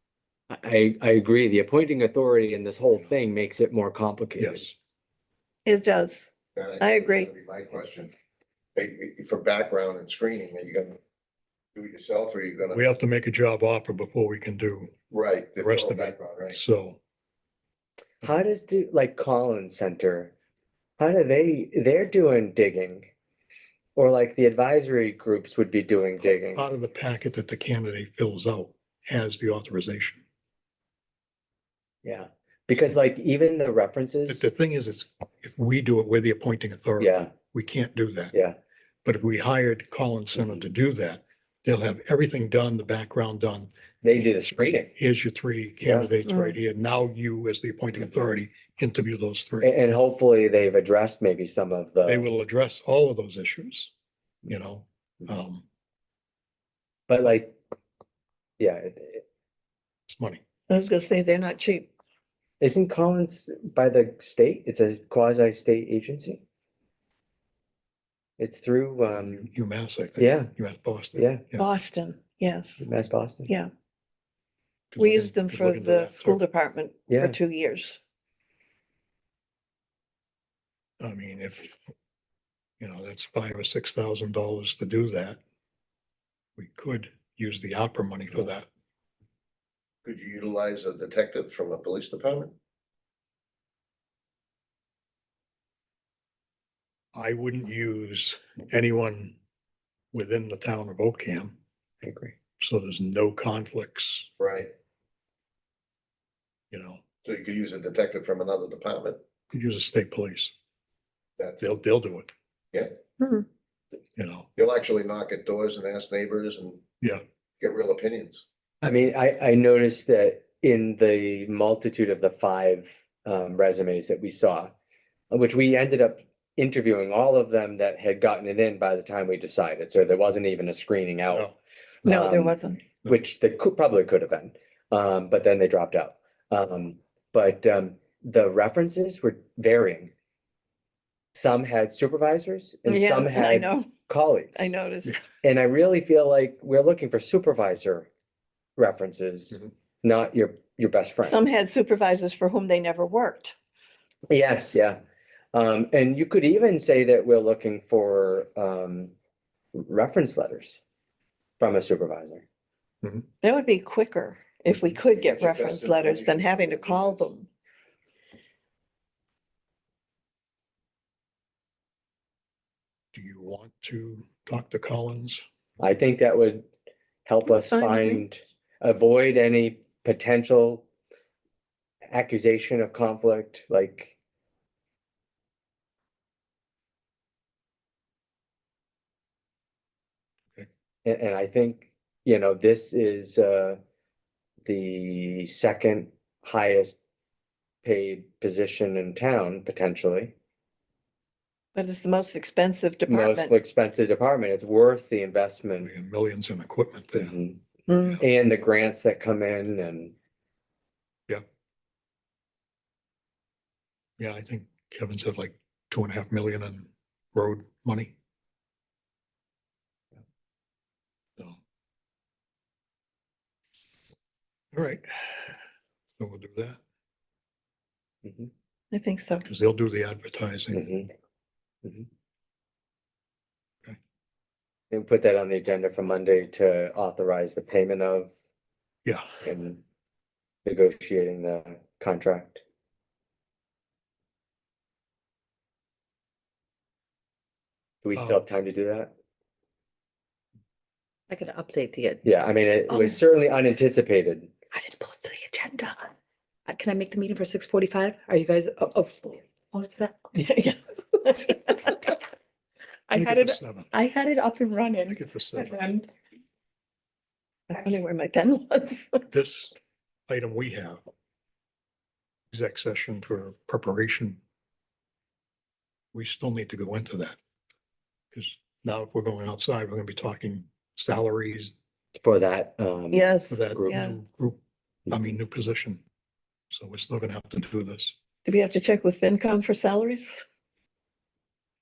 I, I agree. The appointing authority in this whole thing makes it more complicated. Yes, It does. That think I is agree. gonna be My question, Hey, for background and screening, are you gonna do it yourself or are you we gonna? have to make a job offer before we can do Right. this Rest all of it. background, Right. so. How does do, like Collins Center, how do they, they're doing digging? Or like the advisory groups would be doing digging. Part of the packet that the candidate fills out has the authorization. Yeah, because like even the The, references, the thing is, it's, if we do it, we're the appointing authority. yeah, We can't do that. yeah, But if we hired Collins Center to do that, they'll have everything done, the background done. they do the screening. Here's your three Yeah. Mm-hmm. candidates right here. Now you, as the appointing authority, interview those A- three. And, hopefully they've addressed maybe some of They the, will address all of those issues, you know, Mm-hmm. um, but like, yeah, it- it- it's money. I was gonna say, they're not cheap. isn't Collins by the state? It's a quasi-state agency? It's through, um, UMass, I think. yeah, UMass Boston. yeah, Yeah. Boston, yes. Mass Boston. Yeah, 'Cause we I used did- them did for look into the that, school so, department Yeah. for two years. I mean, if, you know, that's five or six thousand dollars to do that. We could use the opera money for that. Could you utilize a detective from a police department? I wouldn't use anyone within the town of Ocam, I agree. so there's no conflicts, Right. you know. So you could use a detective from another department. Could use a state police, That's, they'll, they'll do it. Yeah. Hmm. You know, you'll actually knock at doors and ask neighbors and. Yeah. Get real opinions. I mean, I, I noticed that in the multitude of the five um, resumes that we saw, which we ended up interviewing all of them that had gotten it in by the time we decided. So there wasn't even a screening out, no, No, there Um, wasn't. no. which there could, probably could have been. Um, but then they dropped out. Um, but um, the references were varying. Some had supervisors and Yeah, some I had know, colleagues. I noticed. And I really feel like we're looking for supervisor references, Mhm. not your, your best Some friend. had supervisors for whom they never worked. Yes, yeah. Um, and you could even say that we're looking for, um, reference letters from a supervisor. That would be quicker if we could They get get your best reference letters than information having to from the call emails. them. do you want to talk to Collins? I think that would help us Fine with me. find, avoid any potential accusation of conflict, like, Okay. and, and I think, you know, this is, uh, the second highest paid position in town, potentially. But it's the most expensive Most department. expensive department. It's worth the investment. We have millions in equipment there. Mhm. Mm. And the grants that come in and, Yeah, I think Kevin said like two and a half million in road money. So. All right, so we'll do that, Mm-hmm. Mhm, I think so. because they'll do the advertising. mhm, mhm. Okay. And put that on the agenda for Monday to authorize the payment of Yeah, and negotiating the contract. Do we still Oh. have time to do that? I could update the, ag- Yeah, I mean, it was certainly unanticipated. I didn't pull up the agenda. Uh, Can I make the meeting for six forty-five? Are you guys? oh, up- up for- up for that? Yeah. I make had it it, for seven, I had it up and running. make it for and seven. then- I don't know where my pen was. This item we have. Exec session for preparation. We still need to go into that. Because now if we're going outside, we're gonna be talking salaries, For that, um. Yes, for that Group. yeah. new group, I mean, new position. So we're still gonna have to do this. do we have to check with FinCom for salaries?